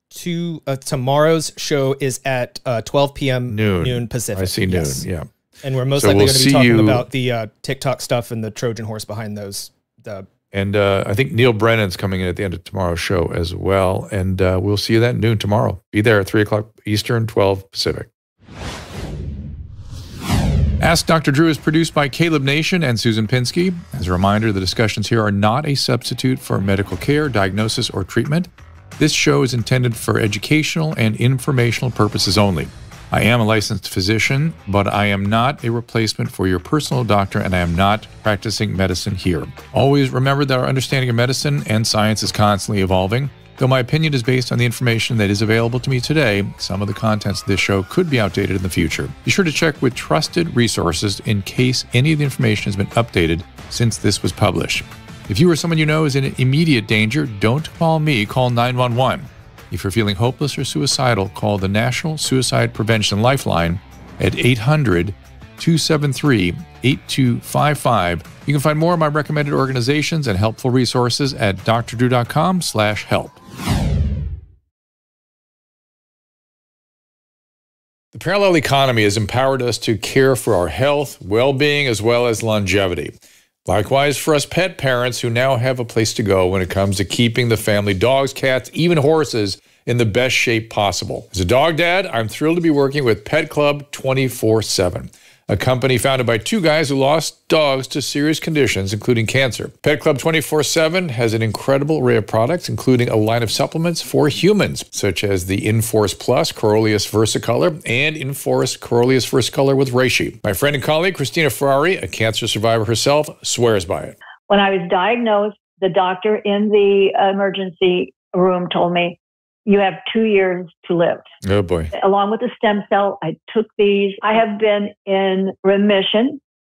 to uh, tomorrow's show is at uh, 12 p.m noon noon pacific i see noon yes. yeah and we're most so likely we'll going to be talking you. about the uh, tiktok stuff and the trojan horse behind those the and uh, I think Neal Brennan's coming in at the end of tomorrow's show as well. And uh, we'll see you then noon tomorrow. Be there at 3 o'clock Eastern, 12 Pacific. Ask Dr. Drew is produced by Caleb Nation and Susan Pinsky. As a reminder, the discussions here are not a substitute for medical care, diagnosis, or treatment. This show is intended for educational and informational purposes only. I am a licensed physician, but I am not a replacement for your personal doctor, and I am not practicing medicine here. Always remember that our understanding of medicine and science is constantly evolving. Though my opinion is based on the information that is available to me today, some of the contents of this show could be outdated in the future. Be sure to check with trusted resources in case any of the information has been updated since this was published. If you or someone you know is in immediate danger, don't call me, call 911. If you're feeling hopeless or suicidal, call the National Suicide Prevention Lifeline at 800 273 8255. You can find more of my recommended organizations and helpful resources at drdrew.com slash help. The parallel economy has empowered us to care for our health, well-being, as well as longevity. Likewise, for us pet parents who now have a place to go when it comes to keeping the family dogs, cats, even horses in the best shape possible. As a dog dad, I'm thrilled to be working with Pet Club 24 7 a company founded by two guys who lost dogs to serious conditions, including cancer. Pet Club 24 7 has an incredible array of products, including a line of supplements for humans, such as the Enforce Plus Coriolus Versicolor and Enforce Coriolus Versicolor with Reishi. My friend and colleague, Christina Ferrari, a cancer survivor herself, swears by it. When I was diagnosed, the doctor in the emergency room told me, you have two years to live. Oh boy. Along with the stem cell, I took these. I have been in remission